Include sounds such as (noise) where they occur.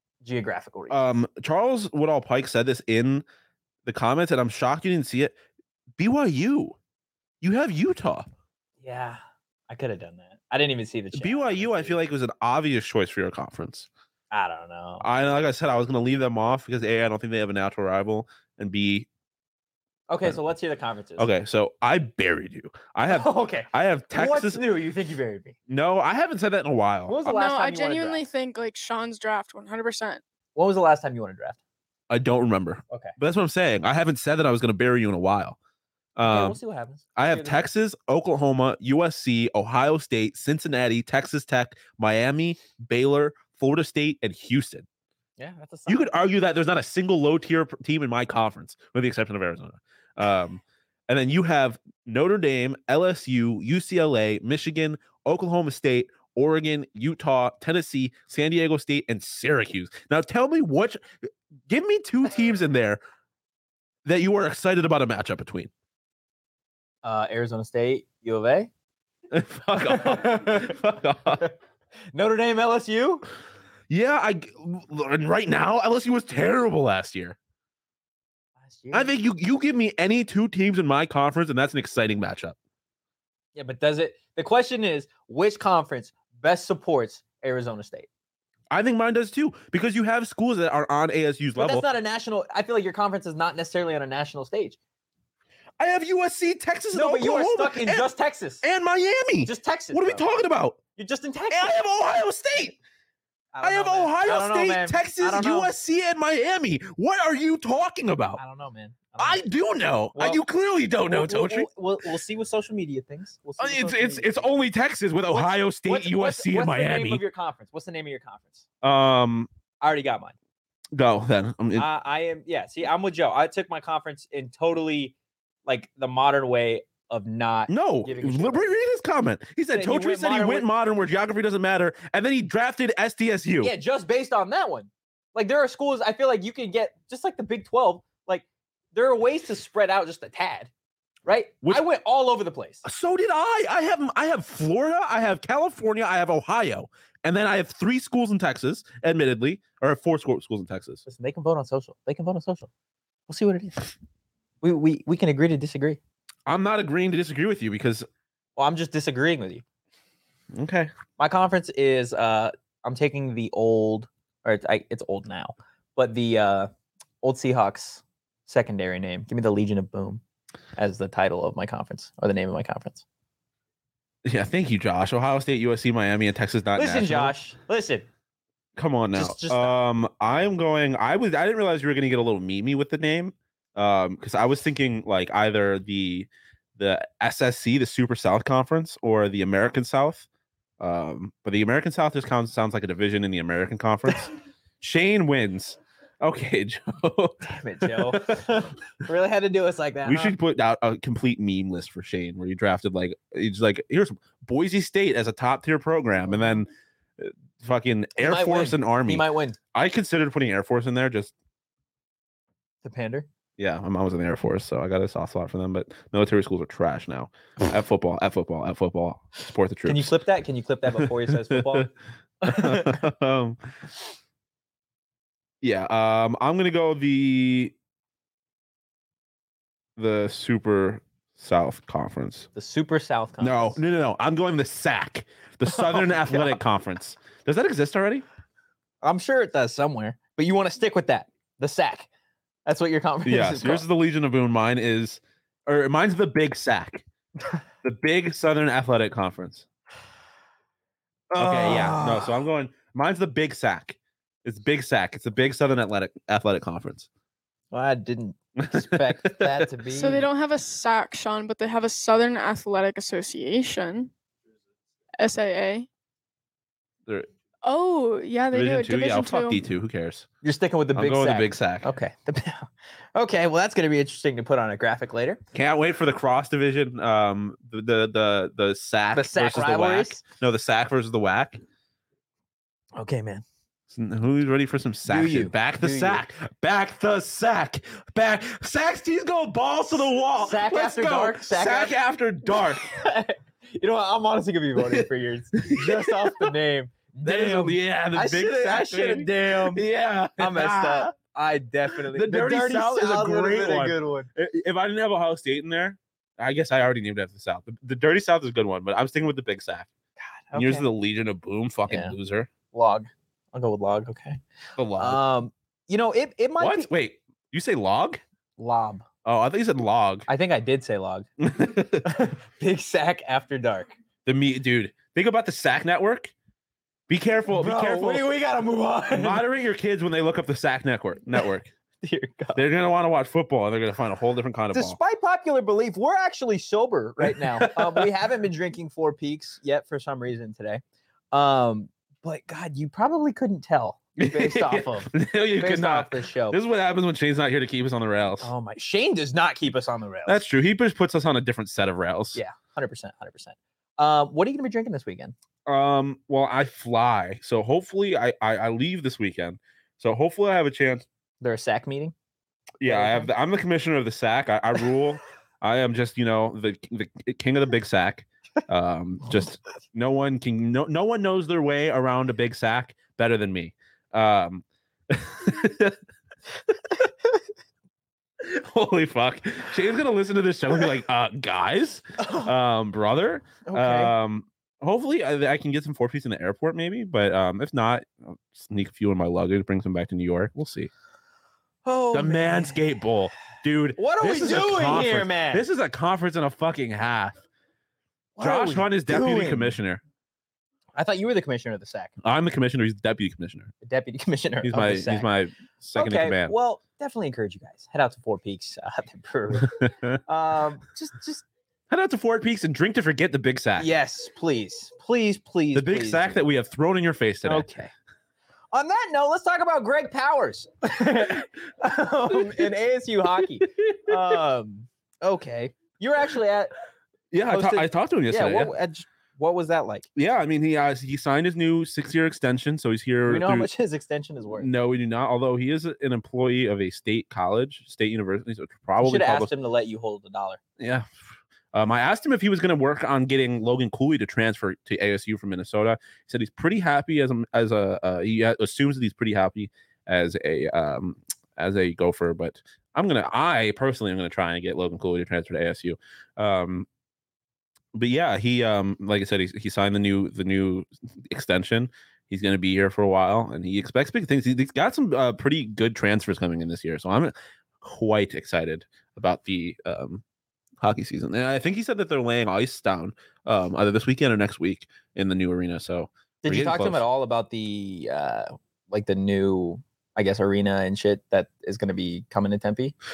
geographical reasons. um Charles Woodall Pike said this in the comments, and I'm shocked you didn't see it. BYU, you have Utah. yeah, I could have done that. I didn't even see the chat, BYU, I feel honestly. like was an obvious choice for your conference. I don't know. I like I said, I was going to leave them off because a, I don't think they have a natural rival, and b, Okay, Right. so let's hear the conferences. Okay, so I buried you. I (laughs) have okay. I have What's Texas. new? You think you buried me? No, I haven't said that in a while. When was the I- last no, time I you won a genuinely draft? think like Sean's draft 100%. When was the last time you won a draft? I don't remember. Okay. But that's what I'm saying. I haven't said that I was going to bury you in a while. Okay, Um, we'll see what happens. I Hear have the- Texas, Oklahoma, USC, Ohio State, Cincinnati, Texas Tech, Miami, Baylor, Florida State, and Houston. Yeah, that's a sign. You could argue that there's not a single low tier team in my conference, with the exception of Arizona. Um, and then you have Notre Dame, LSU, UCLA, Michigan, Oklahoma State, Oregon, Utah, Tennessee, San Diego State, and Syracuse. Now tell me what, give me two teams in there that you are excited about a matchup between. uh, Arizona State, U of (laughs) A, (laughs) Fuck (laughs) off. Fuck off. Notre Dame, LSU. Yeah, I g- l- and right now LSU was terrible last year. Last year. I think you you give me any two teams in my conference, and that's an exciting matchup. Yeah, but does it? The question is, which conference best supports Arizona State? I think mine does too because you have schools that are on ASU's But level. that's not a national. I feel like your conference is not necessarily on a national stage. I have USC, Texas, No, and but you are Oklahoma stuck in and, just Texas. and Miami. Just Texas. what are we bro. (laughs) talking about? You're just in And Texas. I have Ohio State. I, don't have know, man. I Ohio don't know, State, man. Texas, don't know. USC, and Miami. What are you talking about? I don't know, man. I do know. I- Well, you clearly don't know, we'll, Totri. We'll, we'll, we'll see what social media thinks. We'll see Uh, what It's social it's media it's thinks. only Texas with What's- Ohio State, What's- USC, what's- and what's The Miami. name of your conference? What's the name of your conference? Um, I already got mine. go then. Um, I'm in- I, I am. Yeah. See, I'm with Joe. I took my conference in totally like the modern way of not. no, giving a shit li- about- read his comment. He Said said he went Totri said he modern went with- modern where geography doesn't matter, and then he drafted SDSU. Yeah, just based on that one. Like there are schools I feel like you can get just like the Big 12, like there are ways to spread out just a tad, right? Which- I went all over the place. So did I. I have I have Florida, I have California, I have Ohio, and then I have three schools in Texas. Admittedly, or I have four scho- schools in Texas. Listen, they can vote on social. They can vote on social. We'll see what it is. We we we can agree to disagree. I'm not agreeing to disagree with you because Well, I'm just disagreeing with you. okay, My conference is uh I'm taking the old or it's I, it's old now, but the uh old Seahawks secondary name. Give me the Legion of Boom as the title of my conference or the name of my conference. yeah, thank you, Josh. Ohio State, USC, Miami, and Texas. Not Listen, national. Josh. Listen. Come on now. Just- just stop. um, I'm going. I was. I didn't realize you were going to get a little memey with the name. Um, because I was thinking like either the the SSC, the Super South Conference, or the American South. Um, but the American South just sounds sounds like a division in the (laughs) American Conference. Shane wins. Okay, (laughs) Joe. Damn it, (laughs) Joe. really had to do us like that. we huh? should put out a complete meme list for Shane, where you drafted like it's like here's Boise State as a top tier program, and then uh, fucking Air might Force win. and Army. He might win. I considered putting Air Force in there. Just The pander. yeah, my mom was in the Air Force, so I got a soft spot for them. But military schools are trash now. at football, at football, at football. Support the troops. Can you clip that? Can you clip that before he (laughs) says football? um, yeah, um, I'm gonna go the the Super South Conference. The Super South No, Conference. no, no, no. I'm going the SAC, the (laughs) Southern Oh, Athletic God. Conference. Does that exist already? I'm sure it does somewhere, but you want to stick with that. The sack. That's what your conference Yes, is. yours is called. the Legion of Boom. Mine is, or mine's the Big (laughs) Sack, the Big Southern Athletic Conference. Okay, Ah. yeah, no. So I'm going. Mine's the Big Sack. It's Big Sack. It's the Big Southern Athletic Athletic Conference. Well, I didn't (laughs) expect that to be. So they don't have a SAC, Sean, but they have a Southern Athletic Association, SAA. They're- Oh, yeah, they Division do. two. Yeah, I'll Division fuck two. D two. Who cares? You're sticking with the I'm big going sack. the Big Sack. Okay. (laughs) The- okay. Well, that's going to be interesting to put on a graphic later. Can't wait for the cross division. Um, the the the, the sack The sack versus the whack. rivalries. No, the sack versus the whack. Okay, man. S- Who's ready for some sack? you. shit? Back the Do you. sack. Back the sack. Back. Sacks teams go balls to the wall. Sack after dark, Sack, sack after- after (laughs) dark. (laughs) you know what? I'm honestly gonna be voting for yours just off the name. (laughs) Damn. Yeah. The I big shoulda- I sack. shoulda baby. (laughs) damn. Yeah. I messed (laughs) up. I definitely The Dirty South is a would've great been one. good one. I- If I didn't have Ohio State in there, I guess I already named it after the South. The, the Dirty South is a good one, but I'm sticking with the big sack. And Yours is Okay. the Legion of Boom. Fucking Yeah. loser. log. I'll go with log. Okay. The log. Um, you know it it might what? be Wait. You say log? lob. Oh, I think he said log. (laughs) I think I did say log. (laughs) the Big sack after dark. meat, dude. Think about the sack network. Be careful. Bro, be careful. We, we gotta move on. Moderate your kids when they look up the sack network. Network. (laughs) Dear God. they're gonna want to watch football, and they're gonna find a whole different kind of ball. Despite popular belief, we're actually sober right (laughs) now. um, we haven't been drinking Four Peaks yet for some reason today. Um, but God, you probably couldn't (laughs) tell (laughs) based off of no, you based could not. off this show. This is what happens when Shane's not here to keep us on the rails. Oh my! Shane does not keep us on the rails. That's true. He just puts us on a different set of rails. Yeah. hundred percent, hundred percent. Um, what are you gonna be drinking this weekend? Um. Well, I fly, so hopefully I I, I leave this weekend. So hopefully I have a chance. There a sack meeting? (laughs) (laughs) Yeah, I have. Okay. The, I'm the commissioner of the sack. I, I rule. I am just you know the the king of the big sack. (laughs) Um. Just no one can no no one knows their way around a big sack better than me. Um. (laughs) Holy fuck! Shane's gonna listen to this show and be like, "Uh, guys, um, brother, Um, hopefully I, I can get some four piece in the airport, maybe. But um, if not, I'll sneak a few in my luggage, bring some back to New York. We'll see. oh, the man. Manscaped Bowl, dude. What are this we is a doing here, conference. man? This is a conference and a fucking half. What are Josh we Hunt is deputy doing? commissioner. I thought you were the commissioner of the sack, I'm the commissioner. He's the deputy commissioner. the deputy (laughs) commissioner. He's of my The sack. he's my second okay, in command. Well, definitely encourage you guys. Head out to Four Peaks, uh, (laughs) the brewery. (laughs) um, just, just Head out to Fort Peaks and drink to forget the big sack. yes, please, please, please. Ah. the big please sack do. that we have thrown in your face today. Okay. On that note, let's talk about Greg Powers (laughs) um, and ASU hockey. Um, okay, you were actually at Yeah, I, ta- Posted- I talked to him yeah. yesterday. Yeah, What, uh, j- what was that like? yeah. I mean, he uh, he signed his new six year extension, so he's Do here. we know how through- much (laughs) his extension is worth? No, we do not. Although he is an employee of a state college, state university, so it's You probably should have asked public. him to let you hold a dollar. Yeah. Um, I asked him if he was going to work on getting Logan Cooley to transfer to ASU from Minnesota. He said he's pretty happy as a, as a uh, he a- assumes that he's pretty happy as a um, as a Gopher. But I'm gonna I personally am gonna try and get Logan Cooley to transfer to ASU. Um, but yeah, he um like I said he he signed the new the new extension. He's going to be here for a while, and he expects big things. He- He's got some uh, pretty good transfers coming in this year, so I'm quite excited about the um, hockey season. And I think he said that they're laying ice down um, either this weekend or next week in the new arena. So Did We're you getting talk to him at close. all about the uh, like the new, I guess, arena and shit that is going to be coming to Tempe?